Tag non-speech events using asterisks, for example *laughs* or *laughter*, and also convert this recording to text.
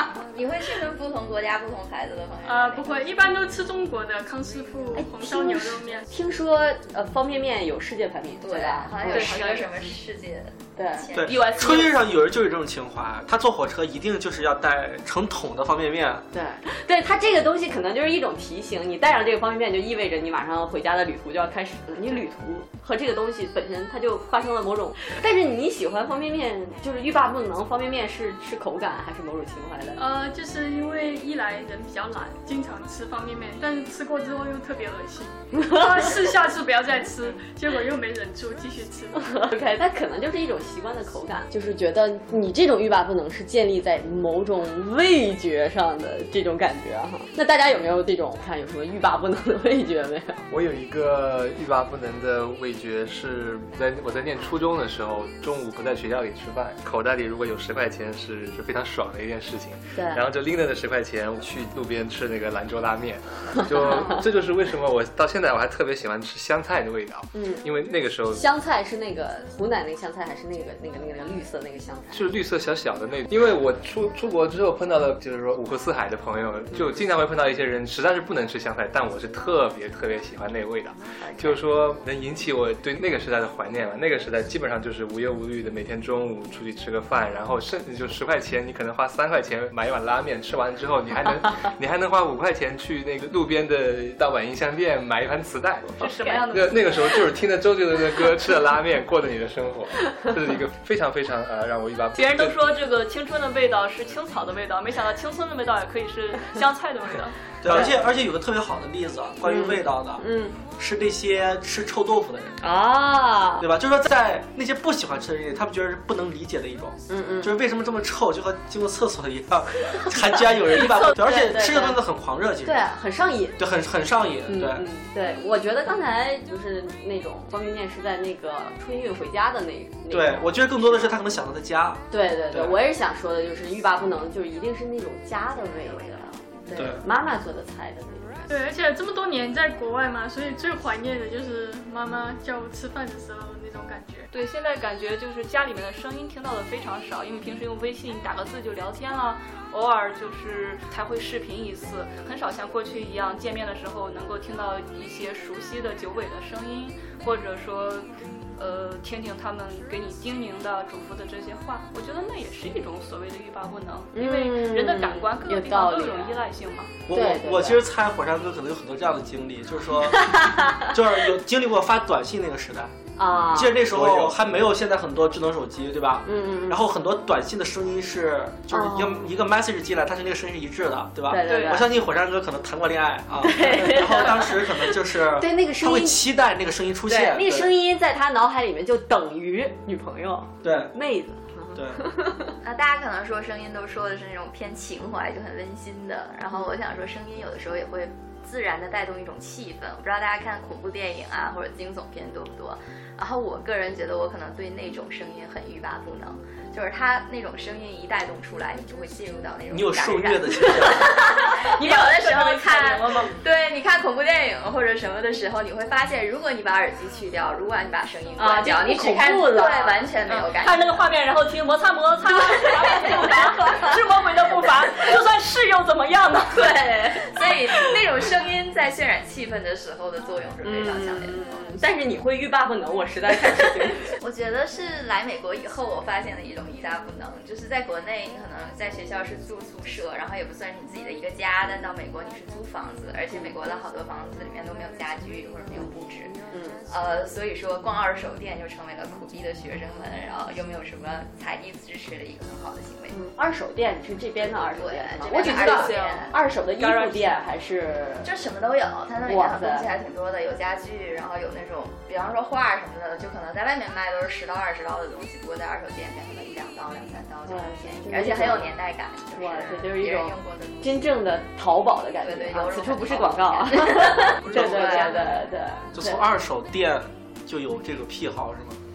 你会去跟不同国家、不同牌子的朋友？啊呃，不会，一般都吃中国的康师傅哎红烧牛肉面。 *laughs* 听说呃方便面有世界排名，对吧吧？？好像有对什么什么世界对。前对 US 春运上有人就有这种情怀，他坐火车一定就是要带成桶的方便面。对，对它这个东西可能就是一种提醒，你带上这个方便面，就意味着你晚上回家的旅途就要开始了。你旅途和这个东西本身，它就发生了某种。但是你喜欢方便面，就是欲罢不能。方便面是是口感还是某种情怀的？呃，就是因为一来人比较懒，经常吃方便面，但是吃过之后又特别恶心， *laughs* 说是下次不要再吃，结果又没忍住继续 *laughs* 吃。 *laughs* OK，它可能就是一种习惯的口感，就是觉得你这种欲罢不能是建立在某种味觉上的这种感觉哈。那大家有没有这种看有什么欲罢不能的味觉没有？我有一个欲罢不能的味觉是在我在念初中的时候，中午不在学校里吃饭，口袋里如果有十块钱是是非常爽的一件事情。对然后就拎着那十块钱去路边吃那个兰州拉 *laughs* 面，就这就是为什么我到现在我还特别喜欢吃香菜的味道，嗯，因为那个时候香菜是那个湖南那个香菜还是那那个那个那个那个绿色那个香菜。是绿色小小的那，因为我出出国之后碰到的，就是说五湖四海的朋友，就经常会碰到一些人，实在是不能吃香菜，但我是特别特别喜欢那个味道，就是说能引起我对那个时代的怀念吧。那个时代基本上就是无忧无虑的，每天中午出去吃个饭，然后甚至就十块钱，你可能花三块钱买一碗拉面，吃完之后你还 *laughs* 能你还能花五块钱去那个路边的盗版音像店买一盘磁带。是什么样的？那那个时候就是听着周杰伦的歌，吃着拉面，过着你的生活，这是一个非常非常呃让我一把。 *laughs* 别人都说这个青春的味道是青草的味道，没想到青春的味道也可以是香菜的味道。对，而且而且有个特别好的例子，关于味道的，嗯是那些吃臭豆腐的人，啊，对吧？就是说在那些不喜欢吃的人，他们觉得是不能理解的一种，嗯嗯就是为什么这么臭，就和经过厕所一样，还居然有人 *laughs* 一把，对而且吃这个东西很狂热，其实对，啊很上瘾。对，很很上瘾，嗯对。嗯，对，我觉得刚才就是那种方便面是在那个春运回家的那那对种，我觉得更多的是他可能想到他家，对对对，对我也是想说的，就是欲罢不能，就是一定是那种家的味道，对，对妈妈做的菜的那种感觉。对，而且这么多年在国外嘛，所以最怀念的就是妈妈叫我吃饭的时候那种感觉。对，现在感觉就是家里面的声音听到的非常少，因为平时用微信打个字就聊天了，偶尔就是才会视频一次，很少像过去一样见面的时候能够听到一些熟悉的九尾的声音，或者说，呃，听听他们给你叮咛的、嘱咐的这些话。我觉得那也是一种所谓的欲罢不能，因为嗯人的感官各个地方嗯都有一啊啊种依赖性嘛。我对我对我对其实猜火山哥可能有很多这样的经历，就 *laughs* 是说，就是有经历过发短信那个时代，啊，记得那时我有候还没有现在很多智能手机，对吧？嗯嗯嗯，哦然后很多短信的声音是，就是一个、一个 message 进来，它是那个声音是一致的，对吧？对对对我对，相信火山哥可能谈过恋爱 *laughs* 啊，然后当时可能就是对那个声他会音期待那个声音出对现，那个声音在他脑海里面就等于女朋友、对 *laughs* 妹子。对啊，大家可能说声音都说的是那种偏情怀，就很温馨的。然后我想说，声音有的时候也会自然的带动一种气氛。我不知道大家看恐怖电影啊或者惊悚片多不多。然后我个人觉得，我可能对那种声音很欲罢不能，就是它那种声音一带动出来，你就会进入到那种你有感受染 *laughs* 虐的倾向，你有的时这候个看看了吗？对，你看恐怖电影或者什么的时候，你会发现，如果你把耳机去掉，如果你把声音关掉，啊就不你只看恐怖了对，完全没有感觉。看那个画面，然后听摩擦摩 *laughs* 擦，摩擦是魔鬼的步伐，就算是又怎么样呢？对， *laughs* 所以那种声音在渲染气氛的时候的作用是非常强烈的。但是你会欲罢不能，我实在是不 *laughs* 行。我觉得是来美国以后，我发现的一种一大不能，就是在国内你可能在学校是住宿舍，然后也不算是你自己的一个家，但到美国你是租房子，而且美国的好多房子里面都没有家具或者没有布置，嗯，呃，所以说逛二手店就成为了苦逼的学生们，然后又没有什么财力支持的一个很好的行为。嗯二手店你是这边的二手对店，吗？啊这我边只的知二道手店二手的衣服店还是就什么都有，它那里面哇好塞东西还挺多的，有家具，然后有那种，比方说画什么的，就可能在外面卖都是十到二十刀的东西，不过在二手店可能一两刀、两三刀就很便宜，哇而且很有年代感，就是哇这就是一别人种用过的东西。真正的淘宝的感觉对对啊有！此种处不是淘广宝告 *laughs* 啊！对不知对对道怎么讲对对，就对从二手店就有这个癖好是吗？